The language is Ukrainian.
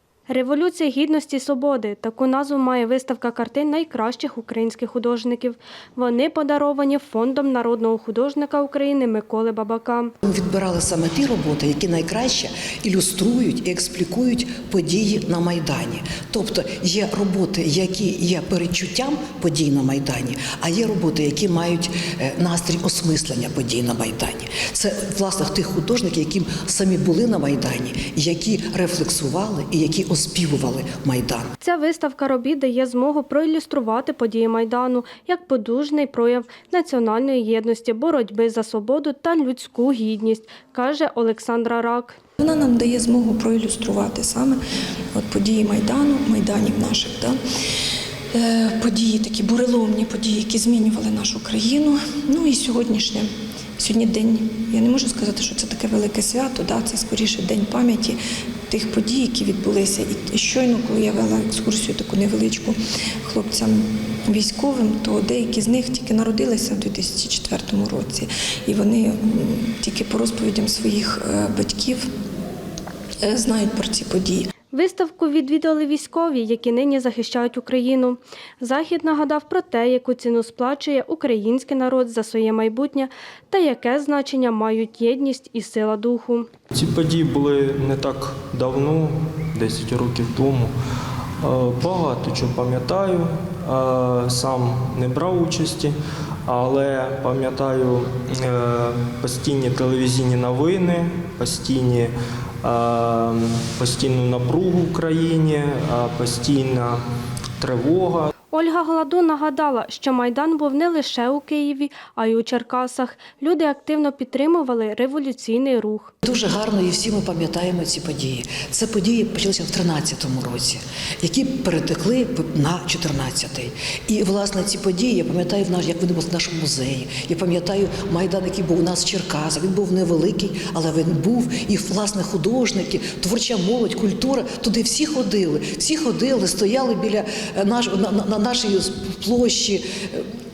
Революція гідності свободи таку назву має виставка картин найкращих українських художників. Вони подаровані фондом народного художника України Миколи Бабака. Ми відбирали саме ті роботи, які найкраще ілюструють і експлікують події на Майдані. Тобто є роботи, які є передчуттям подій на Майдані, а є роботи, які мають е, настрій осмислення подій на Майдані. Це власне тих художників, які самі були на Майдані, які рефлексували і які оспівували Майдан. Ця виставка робіт дає змогу проілюструвати події Майдану як подужний прояв національної єдності, боротьби за свободу та людську гідність, каже Олександра Рак. Вона нам дає змогу проілюструвати саме от події Майдану, майданів наших. Да? Е, Події, такі буреломні події, які змінювали нашу країну. Ну і сьогоднішнє. Сьогодні день, я не можу сказати, що це таке велике свято, да? це скоріше день пам'яті тих подій, які відбулися. І щойно, коли я вела екскурсію таку невеличку хлопцям військовим, то деякі з них тільки народилися в 2004 році. І вони тільки по розповідям своїх е, батьків е, знають про ці події. Виставку відвідали військові, які нині захищають Україну. Захід нагадав про те, яку ціну сплачує український народ за своє майбутнє та яке значення мають єдність і сила духу. Ці події були не так давно, 10 років тому. Е, Багато чого пам'ятаю. Е, Сам не брав участі, але пам'ятаю е, постійні телевізійні новини, постійні, постійну напругу в країні, постійна тривога. Ольга Гладун нагадала, що Майдан був не лише у Києві, а й у Черкасах. Люди активно підтримували революційний рух. Дуже гарно і всі ми пам'ятаємо ці події. Це події почалися в 13-му році, які перетекли на 14-й. І власне ці події я пам'ятаю в наш, як вони були в нашому музеї. Я пам'ятаю майдан, який був у нас в Черкасах. Він був невеликий, але він був. І власне художники, творча молодь, культура. Туди всі ходили, всі ходили, стояли біля е, наш, на, на, на нашої площі. е,